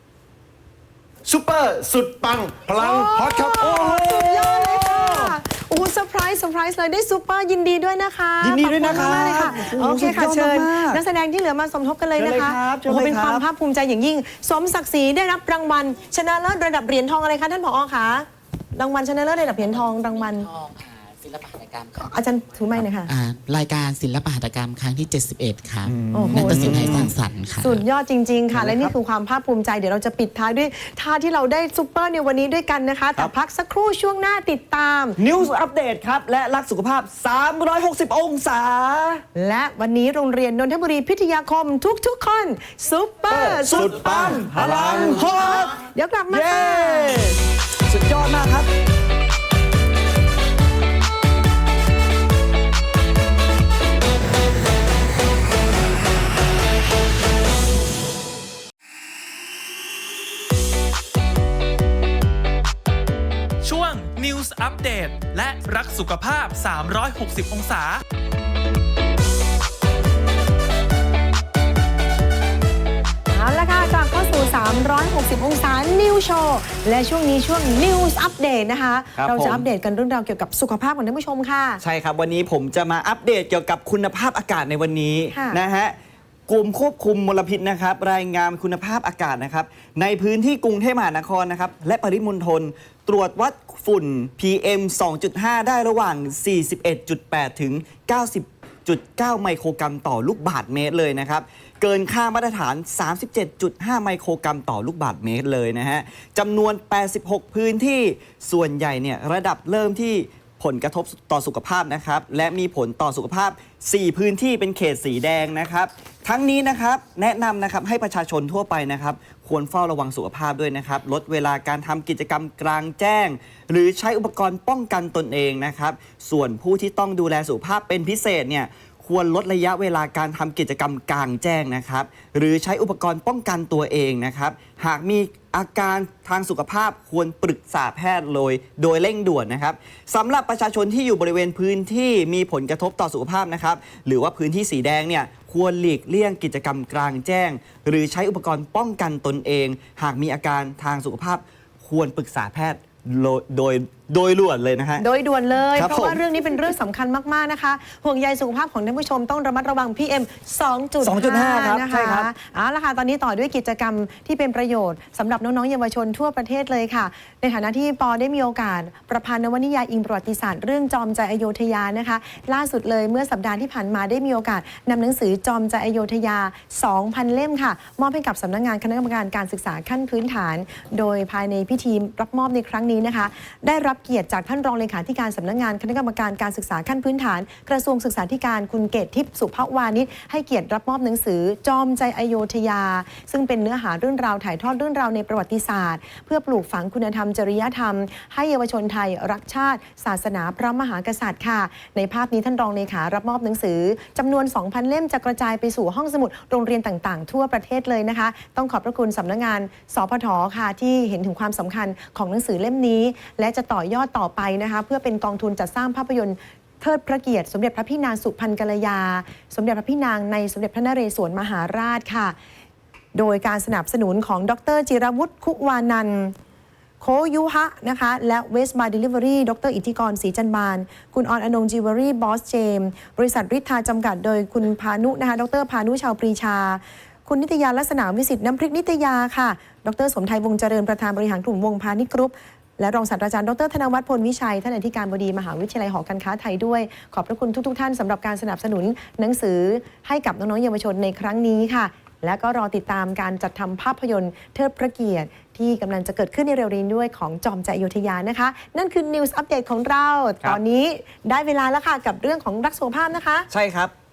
ซูเปอร์สุดปังพลังฮอตครับโอ้โห อ้โหเซอร์ไพรส์เซอร์ไพรส์เลยได้ซูเปอร์ยินดีด้วยนะคะยินดีด้วยนะครับขอณมากๆเลยค่ะโอ้โหโอเคค่ะสุดยอดเชิญมากๆนักแสดงที่เหลือมาสมทบกันเลยนะคะเชิญเลยครับเชิญโอ้โหเลยเป็นคครับวามภาคภูมิใจอย่างยิ่ง สมศักดิ์ศรีได้รับรางวัล ชนะเลิศระดับเหรียญทองอะไรคะท่านผอคะรางวัลชนะเลิศระดับเหรียญทองรางวัล ทองค่ะ ศิศิลปหัตถกรรมครับอาจารย์ถือไม้หน่อยค่ะ อ่ารายการศิลปหัตถกรรมครั้งที่ 71ครับโอ้โห นัตศิลป์ไทยสร้างสรรค์ค่ะ สุดยอดจริง ๆ ค่ะ และนี่คือความภาคภูมิใจ เดี๋ยวเราจะปิดท้ายด้วยท่าที่เราได้ซุปเปอร์ในวันนี้ด้วยกันนะคะ แต่พักสักครู่ช่วงหน้าติดตาม นิวส์อัปเดตครับ และรักสุขภาพ 360 องศา และวันนี้โรงเรียนนนทบุรีพิทยาคมทุกๆคนซุปเปอร์สุดปังพลังฮอต เดี๋ยวกลับมาเย้ ค่ะ สุดยอดมากครับ ช่วง News Update และรักสุขภาพ 360 องศา เอาละค่ะกลับเข้าสู่ 360 องศา New Show และช่วงนี้ช่วง News Update นะคะ ครับเราจะผม อัปเดตกันเรื่องราวเกี่ยวกับสุขภาพของท่านผู้ชมค่ะ ใช่ครับ วันนี้ผมจะมาอัปเดตเกี่ยวกับคุณภาพอากาศในวันนี้ค่ะ นะฮะ กรมควบคุมมลพิษนะครับ รายงานคุณภาพอากาศนะครับ ในพื้นที่กรุงเทพมหานครนะครับ และปริมณฑลตรวจวัดฝุ่น PM 2.5 ได้ระหว่าง 41.8 ถึง 90.9 ไมโครกรัมต่อลูกบาศก์เมตรเลยนะครับ เกินค่ามาตรฐาน 37.5 ไมโครกรัมต่อลูกบาศก์เมตรเลยนะฮะจำนวน 86 พื้นที่ส่วนใหญ่เนี่ยระดับเริ่มที่ ผลกระทบต่อสุขภาพนะครับ และมีผลต่อสุขภาพ 4 พื้นที่เป็นเขตสีแดงนะครับ ทั้งนี้นะครับแนะนำนะครับให้ประชาชนทั่วไปนะครับ ควรเฝ้าระวังสุขภาพด้วยนะครับ ลดเวลาการทำกิจกรรมกลางแจ้ง หรือใช้อุปกรณ์ป้องกันตนเองนะครับ ส่วนผู้ที่ต้องดูแลสุขภาพเป็นพิเศษเนี่ย ควรลดระยะเวลาการทำกิจกรรมกลางแจ้งนะครับ หรือใช้อุปกรณ์ป้องกันตัวเองนะครับ หากมีอาการทางสุขภาพควรปรึกษาแพทย์โดยโดยเร่งด่วนนะครับสำหรับประชาชนที่อยู่บริเวณพื้นที่มีผลกระทบต่อสุขภาพนะครับ หรือว่าพื้นที่สีแดงเนี่ยควรหลีกเลี่ยงกิจกรรมกลางแจ้ง หรือใช้อุปกรณ์ป้องกันตนเอง หากมีอาการทางสุขภาพควรปรึกษาแพทย์โดย โดยโดยด่วนเลยนะฮะ โดยด่วนเลย ครับเพราะว่าผม เรื่องนี้เป็นเรื่องสำคัญมาก ๆ นะคะ ห่วงใยสุขภาพของท่านผู้ชมต้องระมัดระวัง PM 2.5 2.5ครับนะใช่คะครับ เอาละค่ะ ตอนนี้ต่อด้วยกิจกรรมที่เป็นประโยชน์สำหรับน้อง ๆ เยาวชนทั่วประเทศเลยค่ะ ในฐานะที่ปอได้มีโอกาส ประพันธ์นวนิยายอิงประวัติศาสตร์เรื่องจอมใจอโยธยานะคะ ล่าสุดเลยเมื่อสัปดาห์ที่ผ่านมาได้มีโอกาสนำหนังสือจอมใจอโยธยา 2,000 เล่มค่ะ มอบให้กับสำนักงานคณะกรรมการการศึกษาขั้นพื้นฐาน โดยภายในพิธีรับมอบในครั้งนี้นะคะ ได้รับเกียรติจากท่านรองเลขาธิการสำนักงานคณะกรรมการการศึกษาขั้นพื้นฐาน กระทรวงศึกษาธิการคุณเกตทิพย์สุภวานิชให้เกียรติรับมอบหนังสือ จอมใจอโยธยา ซึ่งเป็นเนื้อหาเรื่องราวถ่ายทอดเรื่องราวในประวัติศาสตร์ เพื่อปลูกฝังคุณธรรมจริยธรรม ให้เยาวชนไทยรักชาติ ศาสนาพระมหากษัตริย์ค่ะ ในภาพนี้ท่านรองเลขารับมอบหนังสือจำนวน 2,000 เล่มจะกระจายไปสู่ห้องสมุดโรงเรียนต่างๆ ทั่วประเทศเลยนะคะ ต้องขอบพระคุณสำนักงานสพทค่ะที่เห็นถึงความสำคัญของหนังสือเล่มนี้ และจะต่อยอดต่อไปนะคะเพื่อเป็นกองทุนจัดสร้างภาพยนตร์เทิดพระเกียรติสมเด็จพระพี่นางสุพรรณกัลยา สมเด็จพระพี่นางในสมเด็จพระนเรศวรมหาราชค่ะ โดยการสนับสนุนของดรจิรวุฒิคุวานันโคยุฮะนะคะ และเวสบาร์เดลิเวอรี่ ดร อิทธิกรศรีจันบาน คุณออนอนงจิวเวลรี่ บอสเจม บริษัทริทาจำกัด โดยคุณพานุนะคะ ดร พานุชาวปรีชา คุณนิตยาลักษณะวิสิทธิ์น้ำพริกนิตยาค่ะ ดร สมไทยวงเจริญประธานบริหารกลุ่มวงพาณิชย์กรุ๊ป และรองศาสตราจารย์ดรธนวัฒน์พลวิชัยท่านอธิการบดีมหาวิทยาลัยหอการค้าไทยด้วย ขอบพระคุณทุก ๆ ท่านสำหรับการสนับสนุนหนังสือให้กับน้องๆเยาวชนในครั้งนี้ค่ะ และก็รอติดตามการจัดทำภาพยนตร์เทิดพระเกียรติที่กำลังจะเกิดขึ้นในเร็วนี้ด้วยของจอมใจอยุธยานะคะ นั่นคือ News Update ของเรา ตอนนี้ได้เวลาแล้วค่ะกับเรื่องของรักสุขภาพนะคะ ใช่ครับ